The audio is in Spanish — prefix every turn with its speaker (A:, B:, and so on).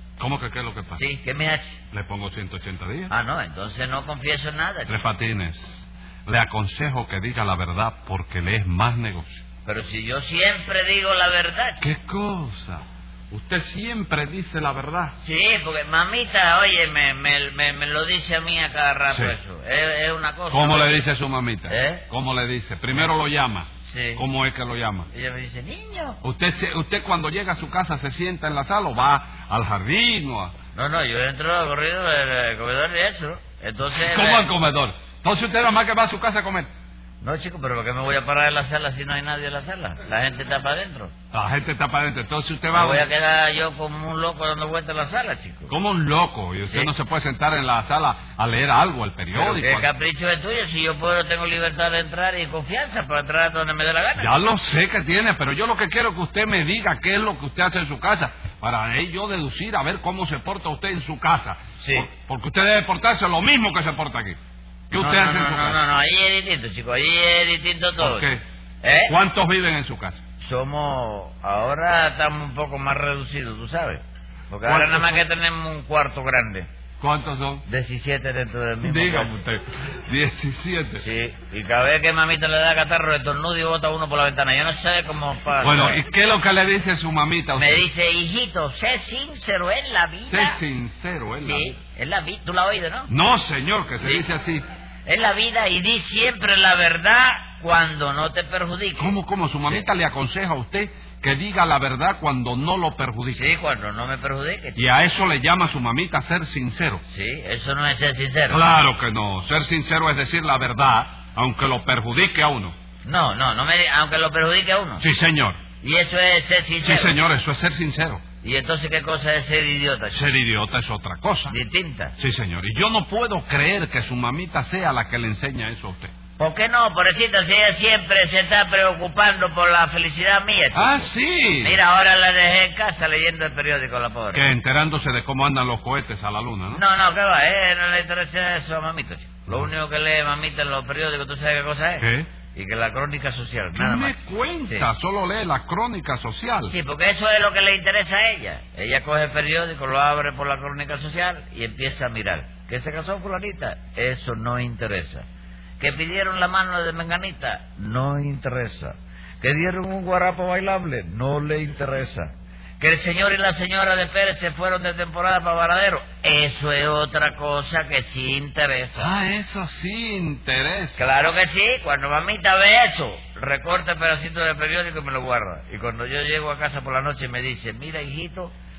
A: ¿Cómo que qué es lo que pasa?
B: Sí, ¿qué me hace?
A: Le pongo 180 días.
B: Ah, no, entonces no confieso nada.
A: Tres Patines, le aconsejo que diga la verdad porque le es más negocio.
B: Pero si yo siempre digo la verdad.
A: ¿Qué cosa? Usted siempre dice la verdad.
B: Sí, porque mamita, oye, me, me, me, me lo dice a mí a cada rato
A: Sí.
B: eso. Es, es una cosa.
A: ¿Cómo le
B: oye.
A: dice su mamita?
B: ¿Eh?
A: ¿Cómo le dice? Primero lo llama.
B: Sí.
A: ¿Cómo es que lo llama?
B: Ella me dice, niño.
A: Usted, se- usted cuando llega a su casa se sienta en la sala o va al jardín o a...
B: No, no, yo entro al corrido del eh, comedor de eso. Entonces.
A: ¿Cómo
B: eh,
A: al comedor? Entonces usted nada más que va a su casa a comer.
B: No, chico, pero ¿por qué me voy a parar en la sala si no hay nadie en la sala? La gente está para adentro.
A: La gente está para adentro. Entonces usted
B: Me
A: va...
B: voy a quedar yo como un loco dando vueltas en la sala, chico.
A: Como un loco. Y usted
B: Sí.
A: no se puede sentar en la sala a leer algo, al
B: Pero
A: periódico.
B: ¿Qué
A: al-
B: capricho es tuyo? Si yo puedo, tengo libertad de entrar y confianza para entrar donde me dé la gana.
A: Ya lo sé que tiene, pero yo lo que quiero es que usted me diga qué es lo que usted hace en su casa, para ahí yo deducir a ver cómo se porta usted en su casa.
B: Sí.
A: Por- porque usted debe portarse lo mismo que se porta aquí. ¿Qué
B: No,
A: usted
B: no,
A: hace en
B: no,
A: su
B: no,
A: casa?
B: No, no, ahí es distinto, chico. Ahí es distinto todo.
A: ¿Por qué?
B: ¿Eh?
A: ¿Cuántos viven en su casa?
B: Somos... Ahora estamos un poco más reducidos, tú sabes. Porque ahora
A: ¿Cuántos
B: nada más
A: son?
B: que tenemos un cuarto grande.
A: ¿Cuántos son?
B: 17 dentro del mismo
A: Dígame
B: cuarto.
A: usted. Diecisiete.
B: Sí, y cada vez que mamita le da catarro, estornudo y bota uno por la ventana. Yo no sé cómo pasa.
A: Bueno, ¿y qué es lo que le dice su mamita a
B: Me
A: usted?
B: dice, hijito, sé sincero en la vida.
A: Sé sincero, ¿eh? la-
B: Sí, en la vida. ¿Tú la has oído, no?
A: No, señor, que se
B: Sí.
A: dice así.
B: Es la vida y di siempre la verdad cuando no te perjudique.
A: ¿Cómo, cómo? Su mamita le aconseja a usted que diga la verdad cuando no lo perjudique.
B: Sí, cuando no me perjudique.
A: Y a eso le llama su mamita ser sincero.
B: Sí, eso no es ser sincero.
A: Claro que no. Ser sincero es decir la verdad, aunque lo perjudique a uno.
B: No, no, no me, aunque lo perjudique a uno.
A: Sí, señor.
B: Y eso es ser
A: Sí,
B: sincero.
A: señor, eso es ser sincero.
B: Y entonces, ¿qué cosa es ser idiota?
A: Ser idiota es otra cosa.
B: Distinta.
A: Sí, señor. Y yo no puedo creer que su mamita sea la que le enseña eso a usted.
B: ¿Por qué no, pobrecita, si ella siempre se está preocupando por la felicidad mía? chico?
A: Ah, sí.
B: Mira, ahora la dejé en casa leyendo el periódico, la pobre.
A: Que enterándose de cómo andan los cohetes a la luna, ¿no?
B: No, no, ¿qué va? Eh, no le interesa eso a mamita. chico. Lo único que lee mamita en los periódicos, ¿tú sabes qué cosa es?
A: ¿Qué?
B: Y que la crónica social,
A: ¿Qué
B: nada
A: me
B: más.
A: cuenta?
B: Sí.
A: Solo lee la crónica social.
B: Sí, porque eso es lo que le interesa a ella. Ella coge el periódico, lo abre por la crónica social y empieza a mirar. ¿Que se casó fulanita? Eso no interesa. ¿Que pidieron la mano de menganita? No interesa. ¿Que dieron un guarapo bailable? No le interesa. ¿Que el señor y la señora de Pérez se fueron de temporada para Varadero? Eso es otra cosa que sí interesa.
A: Ah, eso sí interesa.
B: Claro que sí, cuando mamita ve eso, recorta el pedacito del periódico y me lo guarda. Y cuando yo llego a casa por la noche me dice, mira hijito,